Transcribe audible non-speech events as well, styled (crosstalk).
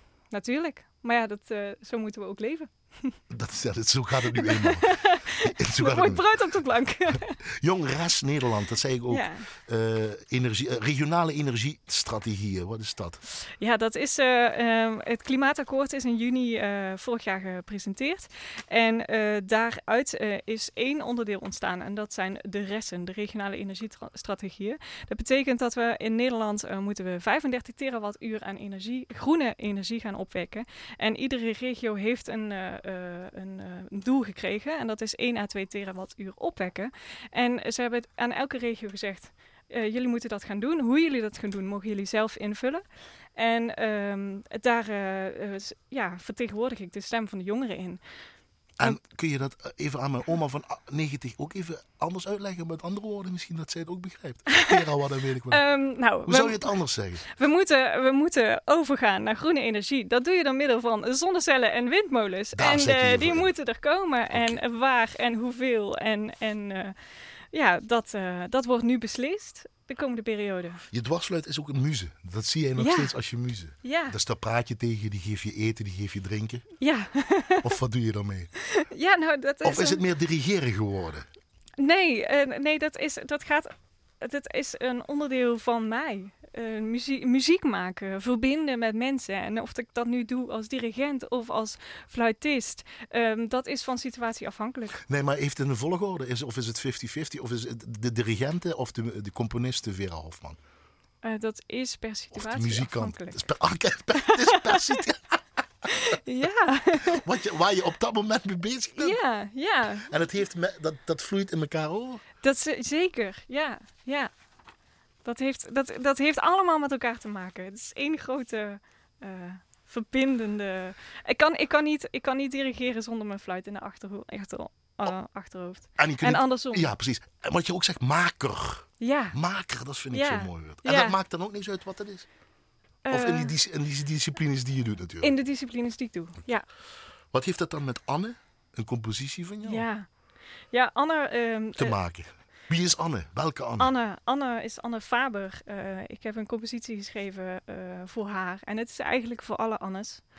natuurlijk. Maar ja, dat, eh, zo moeten we ook leven. Dat is, ja, dat- zo gaat het nu (laughs) eenmaal. (laughs) Mooi het nu. brood op de plank. (laughs) Jong Rest Nederland, dat zei ik ook. ja. Eh, energie, eh, regionale energiestrategieën, wat is dat? ja, dat is eh, ehm, het klimaatakkoord is in juni vorig jaar gepresenteerd. En daaruit is één onderdeel ontstaan. En dat zijn de resten, de regionale energiestrategieën. Dat betekent dat we in Nederland moeten we 35 terawattuur aan energie, groene energie gaan opwekken. En iedere regio heeft een, een, een doel gekregen. En dat is 1 à 2 terawattuur opwekken. En ze hebben aan elke regio gezegd. eh, jullie moeten dat gaan doen. Hoe jullie dat gaan doen, mogen jullie zelf invullen. En ehm, daar eh, eh, ja, vertegenwoordig ik de stem van de jongeren in. En kun je dat eh, even aan mijn oma van ah, 90 ook even anders uitleggen met andere woorden? Misschien dat zij het ook begrijpt. Terawatt, dat weet ik wel. (laughs) Ehm, nou, Hoe zou je het anders zeggen? we, moeten, we moeten overgaan naar groene energie. Dat doe je door middel van zonnecellen en windmolens. Daar en eh, die moeten er komen. En waar en hoeveel. En, en eh, ja, dat, eh, dat wordt nu beslist de komende periode. Je dwarsfluit is ook een muze. Dat zie jij nog Ja. steeds als je muze. Ja, Dus daar praat je tegen, die geef je eten, die geef je drinken. ja. (laughs) Of wat doe je daarmee? ja nou, dat is Of is een- het meer dirigeren geworden? Nee, eh, nee dat, is, dat, gaat, dat is een onderdeel van mij. Eh, muziek, muziek maken, verbinden met mensen. En of ik dat nu doe als dirigent of als fluitist, ehm, dat is van situatie afhankelijk. Nee, maar heeft het een volgorde? Is, of is het 50-50? Of is het de dirigenten of de, de componisten Vera Hofman? Eh, dat is per Of de situatie muzikant? Het afhankelijk. is per, (laughs) per- het is per situ- (laughs) Ja, (laughs) wat je, waar je op dat moment mee bezig bent. ja, ja. En het heeft me, dat, dat vloeit in elkaar over. Dat is zeker, ja, ja. Dat heeft, dat, dat heeft allemaal met elkaar te maken. Het is één grote eh, verbindende... Ik kan, ik, kan niet, ik kan niet dirigeren zonder mijn fluit in de achterho achter, eh, achterhoofd. En, andersom. Ja, precies. En wat je ook zegt, maker. Ja. Maker, dat vind ik Ja. zo mooi. En Ja. dat maakt dan ook niet zo uit wat het is. Of in die, Eh, dis- in die disciplines die je doet natuurlijk. in de disciplines die ik doe, ja. Wat heeft dat dan met Anne, een compositie van jou, Ja, ja Anne, ehm, te maken? Wie is Anne? Welke Anne? Anne, Anne is Anne Faber. Eh, ik heb een compositie geschreven eh, voor haar. En het is eigenlijk voor alle Annes.